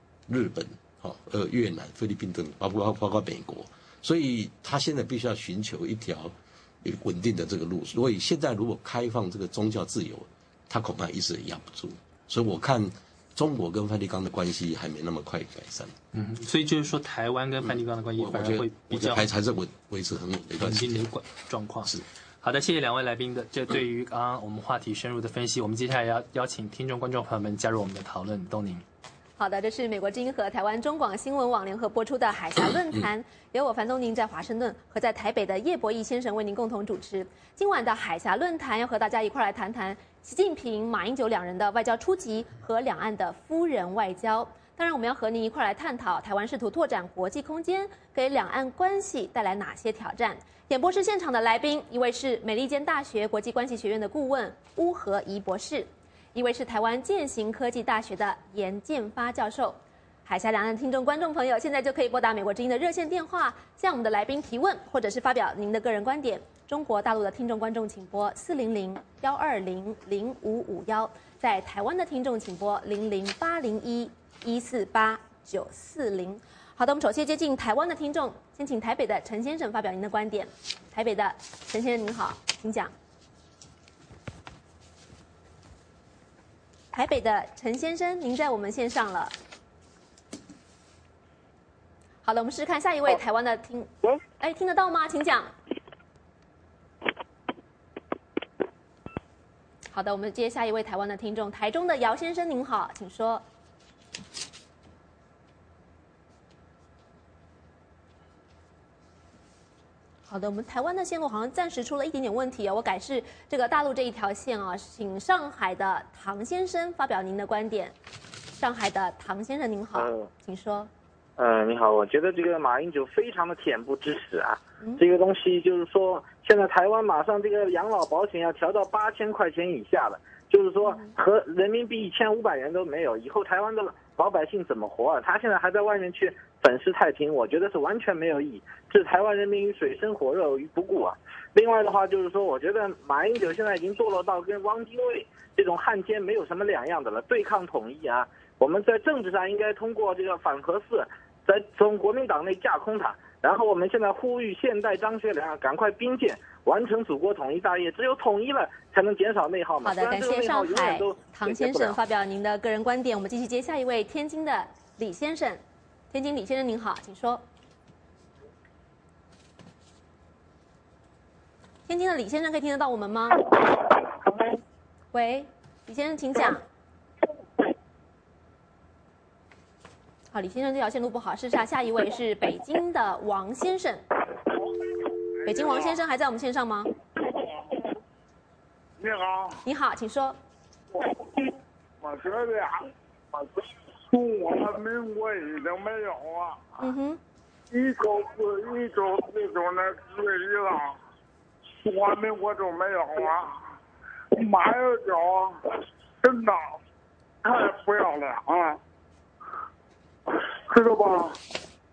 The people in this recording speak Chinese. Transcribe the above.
日本、好呃越南、菲律宾等，包括包括美国，所以他现在必须要寻求一条稳定的这个路。所以现在如果开放这个宗教自由，他恐怕一时也压不住。所以我看中国跟梵蒂冈的关系还没那么快改善。嗯，所以就是说台湾跟梵蒂冈的关系反而会比较还还是稳维持很稳的一段时间的状况。是，好的，谢谢两位来宾的这对于刚刚我们话题深入的分析。我们接下来要邀请听众观众朋友们加入我们的讨论。东宁。好的，这是美国之音和台湾中广新闻网联合播出的海峡论坛，由我樊东宁在华盛顿和在台北的叶博弈先生为您共同主持。今晚的海峡论坛要和大家一块来谈谈习近平、马英九两人的外交初级和两岸的夫人外交。当然，我们要和您一块来探讨台湾试图拓展国际空间，给两岸关系带来哪些挑战。演播室现场的来宾，一位是美利坚大学国际关系学院的顾问乌和怡博士。一位是台湾建行科技大学的严建发教授，海峡两岸听众观众朋友，现在就可以拨打美国之音的热线电话，向我们的来宾提问，或者是发表您的个人观点。中国大陆的听众观众请拨四零零幺二零零五五幺，在台湾的听众请拨零零八零一一四八九四零。好的，我们首先接近台湾的听众，先请台北的陈先生发表您的观点。台北的陈先生您好，请讲。台北的陈先生，您在我们线上了。好的，我们试试看下一位台湾的听，哎，听得到吗？请讲。好的，我们接下一位台湾的听众，台中的姚先生，您好，请说。好的，我们台湾的线路好像暂时出了一点点问题啊，我改是这个大陆这一条线啊，请上海的唐先生发表您的观点。上海的唐先生您好，请说。嗯，你好，我觉得这个马英九非常的恬不知耻啊，这个东西就是说，现在台湾马上这个养老保险要调到八千块钱以下了，就是说和人民币一千五百元都没有，以后台湾的老百姓怎么活啊？他现在还在外面去。粉饰太平，我觉得是完全没有意义，置台湾人民于水深火热于不顾啊！另外的话就是说，我觉得马英九现在已经堕落到跟汪精卫这种汉奸没有什么两样的了，对抗统一啊！我们在政治上应该通过这个反核四，在从国民党内架空他，然后我们现在呼吁现代张学良赶快兵谏，完成祖国统一大业，只有统一了才能减少内耗嘛！好的，感谢上海唐先生发表您的个人观点，我们继续接下一位天津的李先生。天津李先生您好，请说。天津的李先生可以听得到我们吗？喂，李先生请讲。好，李先生这条线路不好，试下下一位是北京的王先生。北京王先生还在我们线上吗？你好。你好，请说。我这边。中华民国已经没有了。嗯哼。一九四一九四九年四月一号，中华民国就没有了。马英九真的太不要脸了，知道吧？